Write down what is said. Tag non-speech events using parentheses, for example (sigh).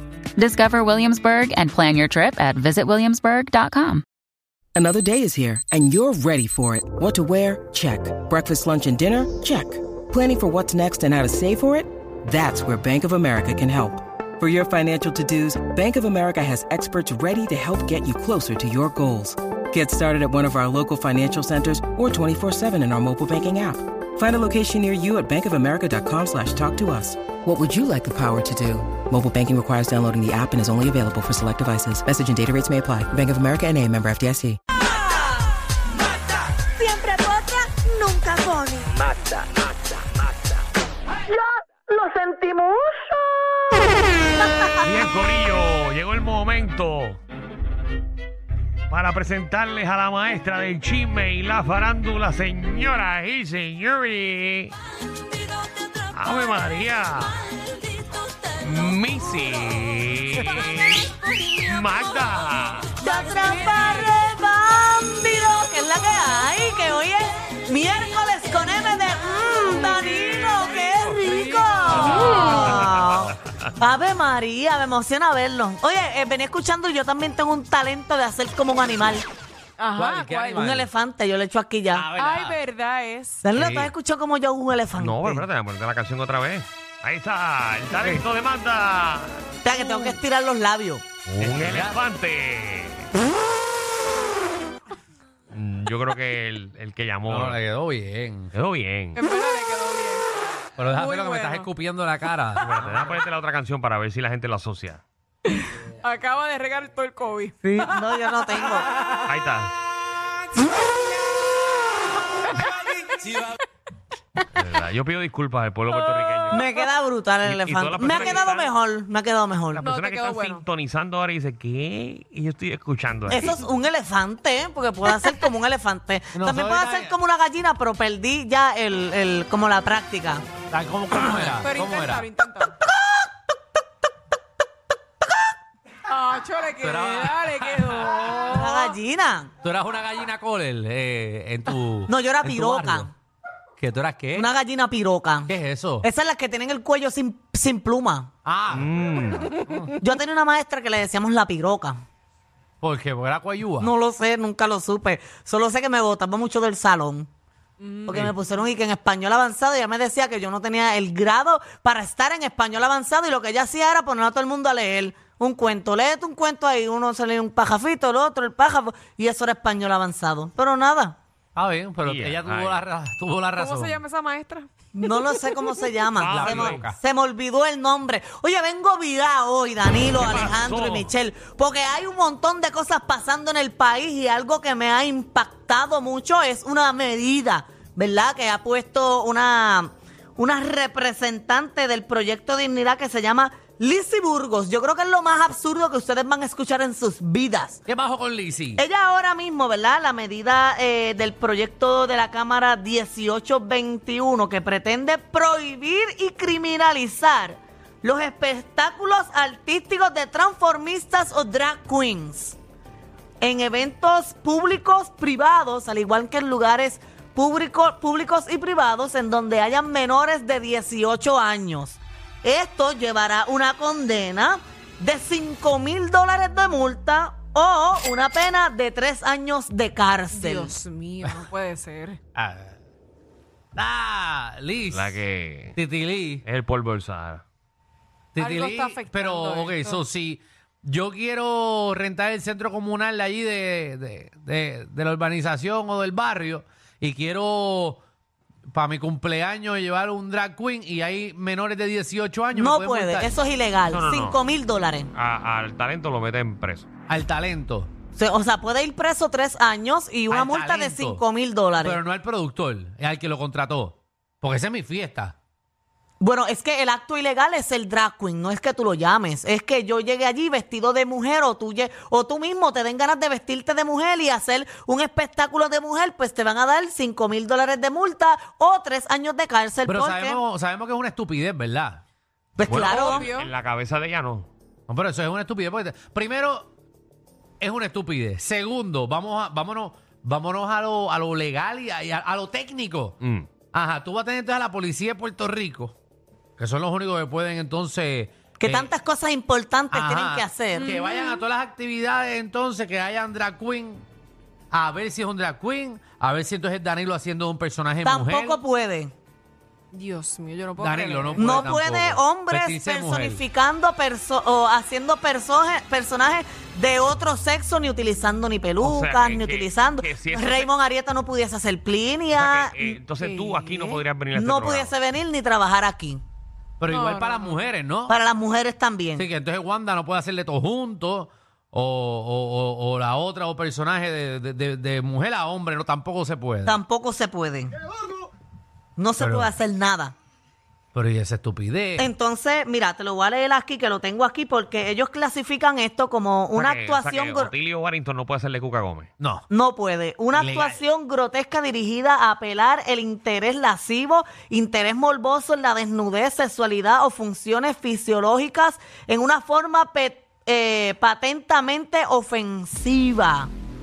Discover Williamsburg and plan your trip at visitwilliamsburg.com. Another day is here, and you're ready for it. What to wear? Check. Breakfast, lunch, and dinner? Check. Planning for what's next and how to save for it? That's where Bank of America can help. For your financial to-dos, Bank of America has experts ready to help get you closer to your goals. Get started at one of our local financial centers or 24-7 in our mobile banking app. Find a location near you at bankofamerica.com slash talk to us. What would you like the power to do? Mobile banking requires downloading the app and is only available for select devices. Message and data rates may apply. Bank of America and a member FDIC. Siempre potra, nunca pone. lo sentimos. Bien, Corillo, llegó el momento para presentarles a la maestra del chisme y la farándula, señoras y señores. Ave María. Missy. Magda. De atraparre, bandido, que es la que hay, que hoy es miércoles con M de mmm, Danilo, qué rico. Ah. Ave María, me emociona verlo. Oye, eh, venía escuchando y yo también tengo un talento de hacer como un animal. Ajá, ¿cuál? animal? Un Vale. Un Vale. Ah, elefante. Ay, verdad. elefante, yo le echo aquí ya. es. Danilo, Ah, sí. ¿tú has escuchado como yo hago un elefante? No, pero espérate, voy a poner la canción otra vez. Ahí está, el talento de Magda. Espera, que tengo que estirar los labios. Un elefante. Mm, Yo creo que el, el que llamó. No, le quedó bien. Quedó bien. Pero déjame Muy lo que me bueno. estás escupiendo la (laughs) cara. Espérate, déjame ponerte la otra canción para ver si la gente lo asocia. Acaba de regar todo el COVID. No, yo no tengo. Ahí (laughs) está. De verdad, Yo pido disculpas al pueblo puertorriqueño. Me queda brutal el Y- y todas elefante. las Me ha personas que quedado están- mejor, me ha quedado Las mejor. No, personas te que quedó están bueno. sintonizando ahora dicen, ¿qué? Y yo estoy escuchando Pues aquí. Eso es un elefante, ¿eh? porque puedo hacer como un elefante. (laughs) No También soy puedo hacer nadie. como una gallina, pero perdí ya el, el- como la práctica. Tan- ¿Cómo, cómo era? Pero ¿Cómo era? inténtalo, inténtalo. Ah, chole, que Pero- (laughs) dale, La quedó. gallina. Tú eras una gallina colel eh, en tu. No, yo era en tu piroca. barrio. ¿Que tú eras qué? Una gallina piroca. ¿Qué es eso? Esas las que tienen el cuello sin, sin pluma. Ah, Yo tenía una maestra que le decíamos la piroca. ¿por qué? Porque era coyúa. No lo sé, nunca lo supe. Solo sé que me botaba mucho del salón. Porque me pusieron y que en español avanzado ella me decía que yo no tenía el grado para estar en español avanzado y lo que ella hacía era poner a todo el mundo a leer un cuento. Léete un cuento ahí, uno se lee un pajafito, el otro el pájaro y eso era español avanzado. Pero nada, Ah, bien, pero Yeah, ella ay. tuvo la, ra- tuvo la razón. ¿Cómo se llama esa maestra? no lo sé cómo se llama. La se, me, loca. se me olvidó el nombre. Oye, vengo virá hoy, Danilo, Alejandro y pasó? Michelle, porque hay un montón de cosas pasando en el país y algo que me ha impactado mucho es una medida, ¿verdad? Que ha puesto una, una representante del proyecto Dignidad que se llama Lizzy Burgos. Yo creo que es lo más absurdo que ustedes van a escuchar en sus vidas. ¿Qué bajo con Lizzie? Eh. Ella ahora mismo, ¿verdad? La medida eh, del proyecto de la Cámara 1821 que pretende prohibir y criminalizar los espectáculos artísticos de transformistas o drag queens en eventos públicos, privados, al igual que en lugares público- públicos y privados en donde hayan menores de 18 años. Esto llevará una condena de 5 mil dólares de multa o una pena de 3 años de cárcel. Dios mío, no puede ser. Ah, ah Liz. La que Titilí. es el polvo del Sahara. Algo Titilí, está afectando pero, ok, esto. so, si yo quiero rentar el centro comunal de allí de, de- de- de la urbanización o del barrio y quiero para mi cumpleaños llevar un drag queen y hay menores de 18 años, No me pueden puede, multar. eso es ilegal. No, no, no. 5 mil dólares. A- al talento lo meten preso. al talento, O sea- O sea, puede ir preso 3 años y una Al multa de talento. 5 mil dólares. pero no al productor, es al que lo contrató, porque esa es mi fiesta. Bueno, es que el acto ilegal es el drag queen, no es que tú lo llames. Es que yo llegué allí vestido de mujer o tú, lle- o tú mismo te den ganas de vestirte de mujer y hacer un espectáculo de mujer, pues te van a dar 5 mil dólares de multa o 3 años de cárcel. Pero porque- sabemos, sabemos que es una estupidez, ¿verdad? Pues Bueno, claro. Obvio. En la cabeza de ella no. No, pero eso es una estupidez. porque te- primero, es una estupidez. Segundo, vamos a, vámonos, vámonos a lo, a lo legal y a, y a- a lo técnico. Mm. Ajá, tú vas a tener entonces a la policía de Puerto Rico, que son los únicos que pueden entonces... Que eh, tantas cosas importantes ajá, tienen que hacer. Que vayan a todas las actividades entonces, que hayan drag queen, a ver si es un drag queen, a ver si entonces Danilo haciendo un personaje Tampoco mujer. puede. Dios mío, yo no puedo Danilo no creer. puede No tampoco. puede Pues hombres Vestirse de mujer. personificando perso- o haciendo personaje- personajes de otro sexo, ni utilizando ni pelucas, que- ni que- utilizando. que si eso se- Raymond Arieta no pudiese hacer O sea Plinia, que, eh, entonces tú aquí no ¿qué? podrías venir a este no programa. pudiese venir ni trabajar aquí. Pero No, igual no, para no. las mujeres, ¿no? Para las mujeres también. Sí, que entonces Wanda no puede hacerle todo junto. O, o- o- o la otra, o personaje de, de- de- de mujer a hombre, no tampoco se puede. Tampoco se puede. No se Pero- puede hacer nada. Pero y esa estupidez. Entonces, mira, te lo voy a leer aquí, que lo tengo aquí, porque ellos clasifican esto como O sea una que- o sea actuación... que gor- Otilio Warrington no puede hacerle Cuca Gómez. No. No puede. Una Ilegal. actuación grotesca dirigida a apelar el interés lascivo, interés morboso en la desnudez, sexualidad o funciones fisiológicas en una forma pe- eh, patentamente ofensiva